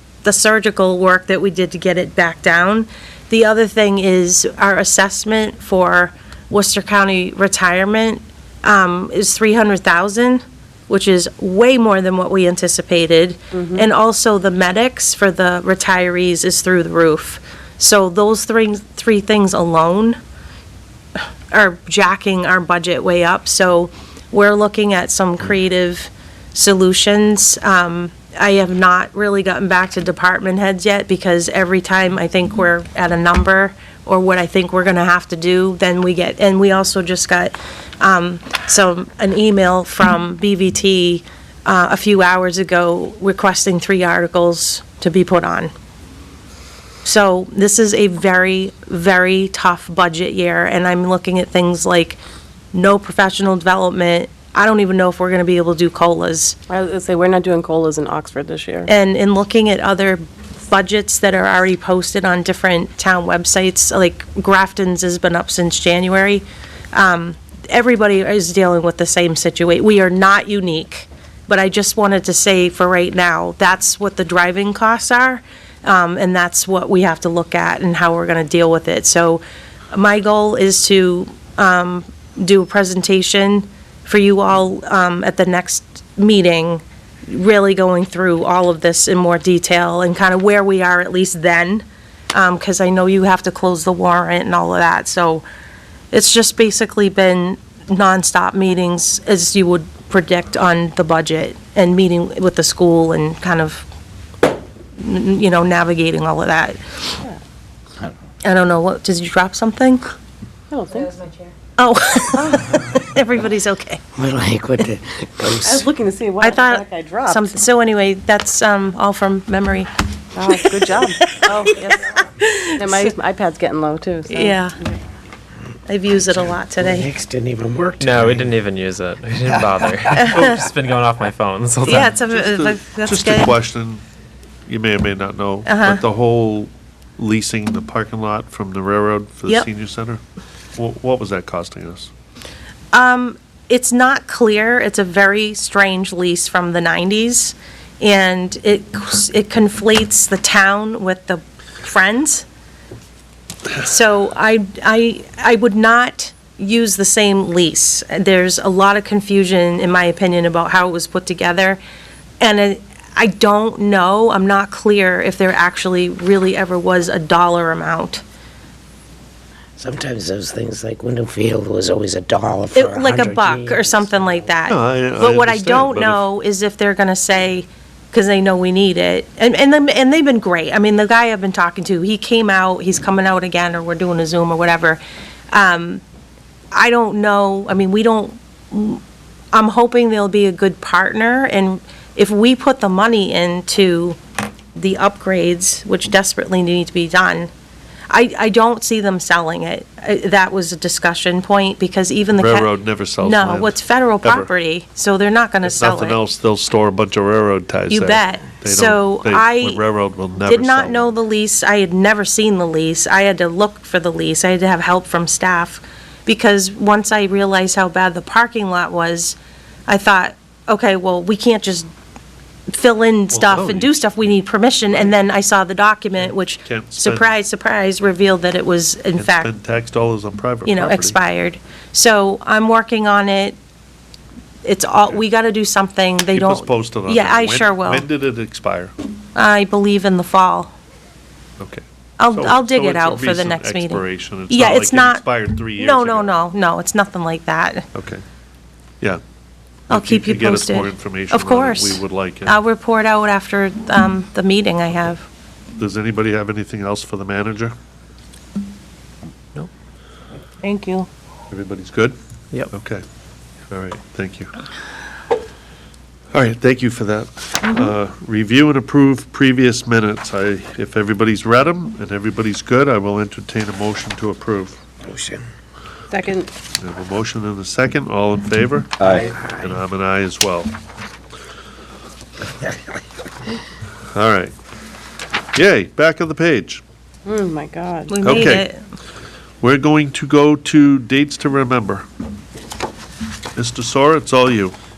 the surgical work that we did to get it back down. The other thing is our assessment for Worcester County retirement um, is 300,000, which is way more than what we anticipated. And also the medics for the retirees is through the roof. So those three, three things alone are jacking our budget way up. So we're looking at some creative solutions. Um, I have not really gotten back to department heads yet because every time I think we're at a number or what I think we're going to have to do, then we get, and we also just got um, some, an email from BVT uh, a few hours ago requesting three articles to be put on. So this is a very, very tough budget year, and I'm looking at things like no professional development. I don't even know if we're going to be able to do COLAs. I was gonna say, we're not doing colas in Oxford this year. And in looking at other budgets that are already posted on different town websites, like Grafton's has been up since January, um, everybody is dealing with the same situation. We are not unique, but I just wanted to say for right now, that's what the driving costs are, um, and that's what we have to look at and how we're going to deal with it. So my goal is to um, do a presentation for you all um, at the next meeting really going through all of this in more detail and kind of where we are at least then, because I know you have to close the warrant and all of that. So it's just basically been nonstop meetings, as you would predict on the budget, and meeting with the school and kind of, n- you know, navigating all of that. I don't know, what, did you drop something? I don't think so. Oh, everybody's okay. We're like with the I was ghost. looking to see I why the thought, fuck I dropped. some- so anyway, that's um, all from memory. Oh, good job. Oh, yes. And my iPad's getting low, too, so. Yeah. I've used it a lot today. Next didn't even work. No, we didn't even use it. We didn't bother. it's been going off my phone this whole time. Yeah, it's a, Just that's Uh-huh. a- good. Just a question, you may or may not know, but the whole leasing the parking lot from the railroad for the Yep. senior center, wha- what was that costing us? It's not clear. It's a very strange lease from the 90s, and it, it conflates the town with the Friends. So I, I, I would not use the same lease. There's a lot of confusion, in my opinion, about how it was put together. And I- I don't know, I'm not clear if there actually really ever was a dollar amount. Sometimes those things like Window Field was always a dollar for It- a like a hundred buck or years. something like that. No, I- I But what I understand, don't but if- know is if they're gonna say, because they know we need it, and, and, them- and they've been great. I mean, the guy I've been talking to, he came out, he's coming out again, or we're doing a Zoom or whatever. Um, I don't know, I mean, we don't, I'm hoping they'll be a good partner, and if we put the money into the upgrades, which desperately need to be done, I, I don't see them selling it. Uh, That was a discussion point, because even the. ca- Railroad never sells land. No, it's federal Ever. property, so they're not gonna If sell it. Nothing else, they'll store a bunch of railroad ties You there. bet. They don't- So they- I the Railroad will never Did not sell know them. the lease. I had never seen the lease. I had to look for the lease. I had to have help from staff. Because once I realized how bad the parking lot was, I thought, okay, well, we can't just fill in no, stuff and do you- stuff. We need permission. And then I saw the document, which, Can't spend- surprise, surprise, revealed that it was in And fact Spend tax dollars on private property. you know, expired. So I'm working on it. It's all, we got to do something. They Keep don't. us posted on that. Yeah, I When- sure will. When did it expire? I believe in the fall. Okay. I'll, So- I'll dig so it it's a out for the recent next meeting. expiration. It's Yeah, not it's like it not- expired three years No, no, ago. no, no, it's nothing like that. Okay, yeah. I'll If you keep you could get us posted. more information Of on it, we course. would like it. I'll report out after um, the meeting I have. Does anybody have anything else for the manager? Thank you. Everybody's good? Yep. Okay. All right, thank you. All right, thank you for that. Mm-hmm. Uh, Review and approve previous minutes. I, if everybody's read them and everybody's good, I will entertain a motion to approve. Motion. Second, We have a motion and a second. All in favor? Aye. And I'm an aye as well. All right. Yay, back of the page. oh my God. We made Okay. it. We're going to go to dates to remember. Mr. Sora, it's all you.